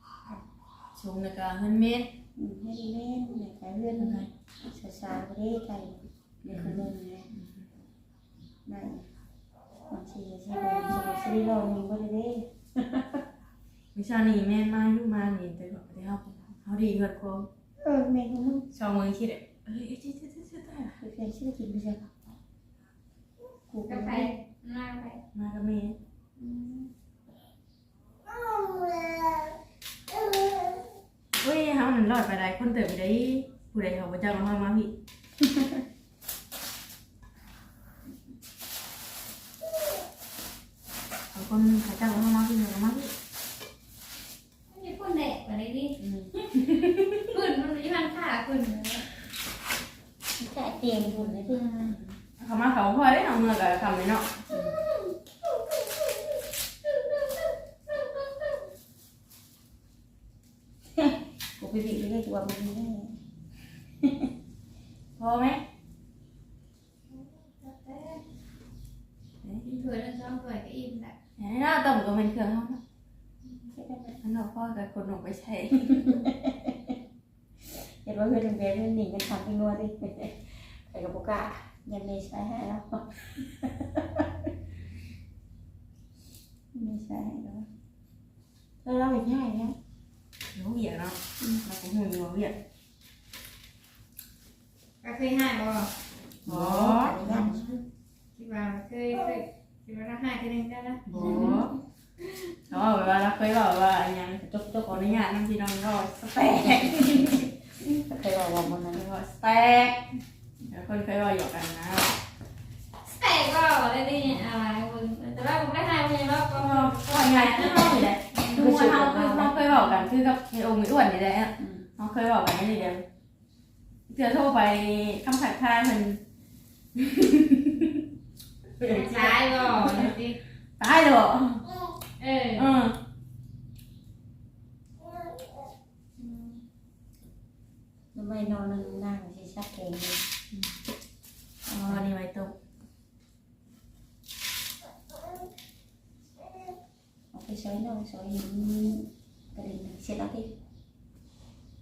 ชงในกลางเฮนเมดอืมให้ดีเล่นในการเลื่อนอะไรสาวๆประเทศไทยในคนหนึ่งนะได้บางทีใช่ไหมใช่ไหมซีรีส์เรามีบริเวณวิชานี้แม่นมาอยู่มานี่แต่ก็ได้เฮาเฮาดีเกิดโคเออแม่ของมึงชาวเมืองคิดเอ้ยเอ้ยเจ๊เจ๊เจ๊เจ๊ได้ล่ะคือเพียงชื่อกินไปใช่กูกาแฟหน้าไปมากับแม่ อืม นั่นรอดไปได้คนเติบไปได้ผู้ใดเขาบ่จักมามาพี่เอาคนเขาพี่มามาพี่ ไม่มีคนแดกอะไรดิ อืม ผื่นมันมีพันขาผื่นเลย แค่เตียงบุญเลยที่ เขามาเขา พอได้ทำเมื่อกับทำเลยเนาะ กูไปวิ่งไปได้ตัวมันไม่ได้ พอไหม กินเผื่อแล้วช่องเผื่อก็อิ่มแหละ เห็นหน้าต้มก็เป็นเครื่องเขาเนาะอันนั้นพ่อกับคนลงไปใช้ เห็นว่าเพื่อนโรงเรียนหนีกันทำไปนวดดิใครกับปุกะยังไม่ใช่ให้แล้วไม่ใช่ให้แล้วแล้วเราอีกง่ายเนี่ยหนูเวียดเนาะมาของหูอยู่เวียดก็เคยให้บ่อ๋อคิดว่าเคยเคยคิดว่าเราให้ทีนึงได้ละโอ้ เขาแบอกว่าเราเคยบอกว่าอันยังจบจบขออนุญาตน้ำพี่น้องก็สเต็กเคยบอกว่ามันนั้นก็สเต็กเดี๋ยวคนเคยบอกหยอกกันนะแต่ก็ได้ด้อะไรคนแต่ว่าผมได้ให้ไม่ว่าก็ก็ก็ยังไงคือเขาอยู่แหละคือมวยเขาคือเขาเคยบอกกันคือกับไอ้องค์ไอ้วนนี่แหละเขาเคยบอกกันนี่เดียวเจอโทรไปคำขัดท่ามันใช้ก็ตายเลยบอกออเออทำไม นอนนั่งนั่งที่ชักเองอ๋อนี่ไว้ตรงเอาไปใช้นอนใช้หินกระดิ่งเสร็จแล้ว